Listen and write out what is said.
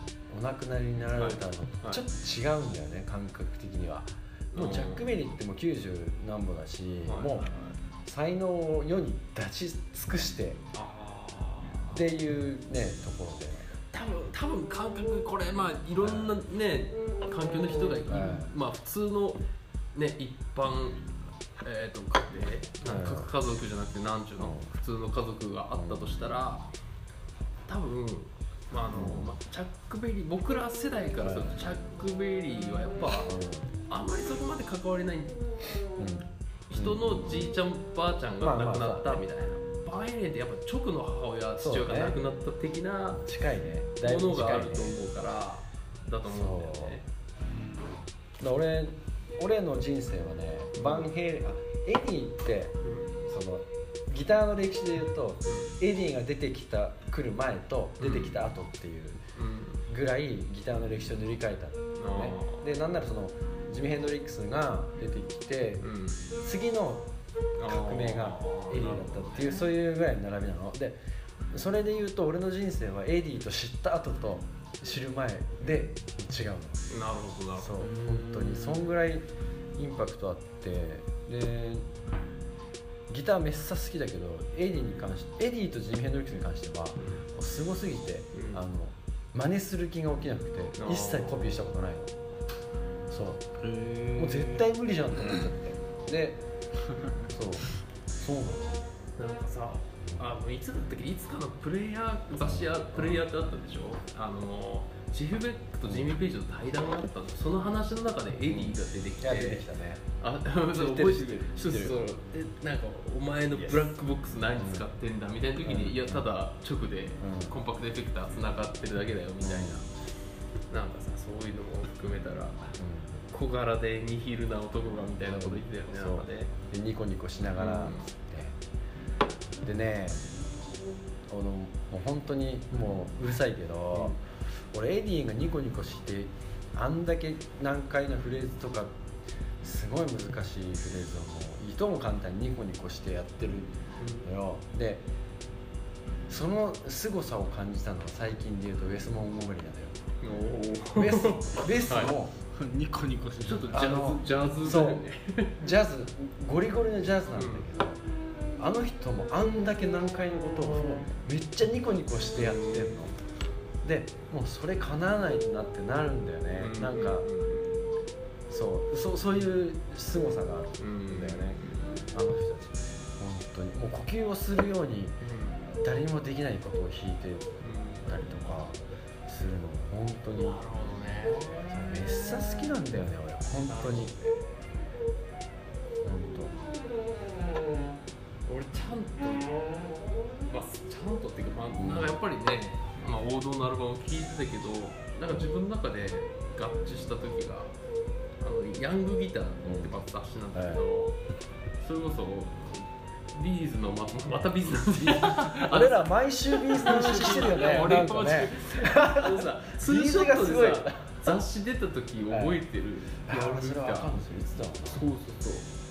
お亡くなりになられたのとはいちょっと違うんだよね感覚的にはもうジャック・ベリーってもう90何歩だしはいもう才能を世に出し尽くしてあーっていうねところで多分多分感覚これまあいろんなね環境の人がいる、はいまあ普通のね一般えー、と家庭なんはかい各家族じゃなくてなんちゅうの、うん普通の家族があったとしたら多分、まああのうんまあ、チャックベリー僕ら世代からするとチャックベリーはやっぱあんまりそこまで関われない人のじいちゃんばあちゃんが亡くなったみたいな、バイエレンってやっぱ直の母親父親が亡くなった的な、近いねだいもぶのが近いあるねと思うからだと思うんだよねだ俺俺の人生はねバンヘイレンあエディってそのギターの歴史で言うとエディが出てきた来る前と出てきた後っていううんぐらいギターの歴史を塗り替えたねでなんならそのジミヘンドリックスが出てきてうんうん次の革命がエディだったっていうそういうぐらいの並びなのでそれで言うと俺の人生はエディと知った後と知る前で違うのなるほどなるそほうど本当にそんぐらいインパクトあってでギターめっさ好きだけどエディに関してエディとジミヘンドリックスに関してはもうすごすぎて、うんあの真似する気が起きなくてあー一切コピーしたことないのそうへもう絶対無理じゃんと思っちゃって でそうそうなのなんかさあのいつだったっけいつかのプレイヤー雑誌やプレイヤーってあったでしょあのジフベックとジミー・ペイジの対談があったのその話の中でエディが出てきいて、や出てきたね あ、そう知ってる覚えてる。知そっうてるそうそう。で、なんかお前のブラックボックス何使ってんだみたいなう時んに、いやただ直でうんコンパクトエフェクター繋がってるだけだよみたいな。なんかさ、そういうのも含めたら小柄でニヒルな男がみたいなこと言ってたよね。なんかね。でニコニコしながらつってでねあのもう本当にもううるさいけど、俺エディがニコニコしてあんだけ難解なフレーズとかすごい難しいフレーズをもういとも簡単にニコニコしてやってるのよでその凄さを感じたのは最近で言うとウェス・モンゴメリ なんだよおウお。ェスウェスはいのニコニコしてちょっとジあのャズジャズだよね。ジャズ、ゴリゴリのジャズなんだけど、あの人もあんだけ難解のことをめっちゃニコニコしてやってんのでもうそれ叶わないなってなるんだよね、うんなんかそうそうそういう凄さがあるうんだよねあの人たち本当にもう呼吸をするように誰にもできないことを弾いてたりとかするの本当になるほどねめっさ好きなんだよね俺本当に本俺ちゃんと、まあ、ちゃんとっていうか、まあ、なんかやっぱりね、まあ、王道のアルバムを聴いてたけどなんか自分の中で合致した時があのヤングギターってまた雑誌なんですけど、それこそビーズのままたビーズなんですよ 当俺ら毎週ビーズの話してるよね 俺なんかねあのさツーショッビーズがすごトいでさ雑誌出た時覚えてるいやヤン俺グギそれタはあかーんですよいつだろそうそうそう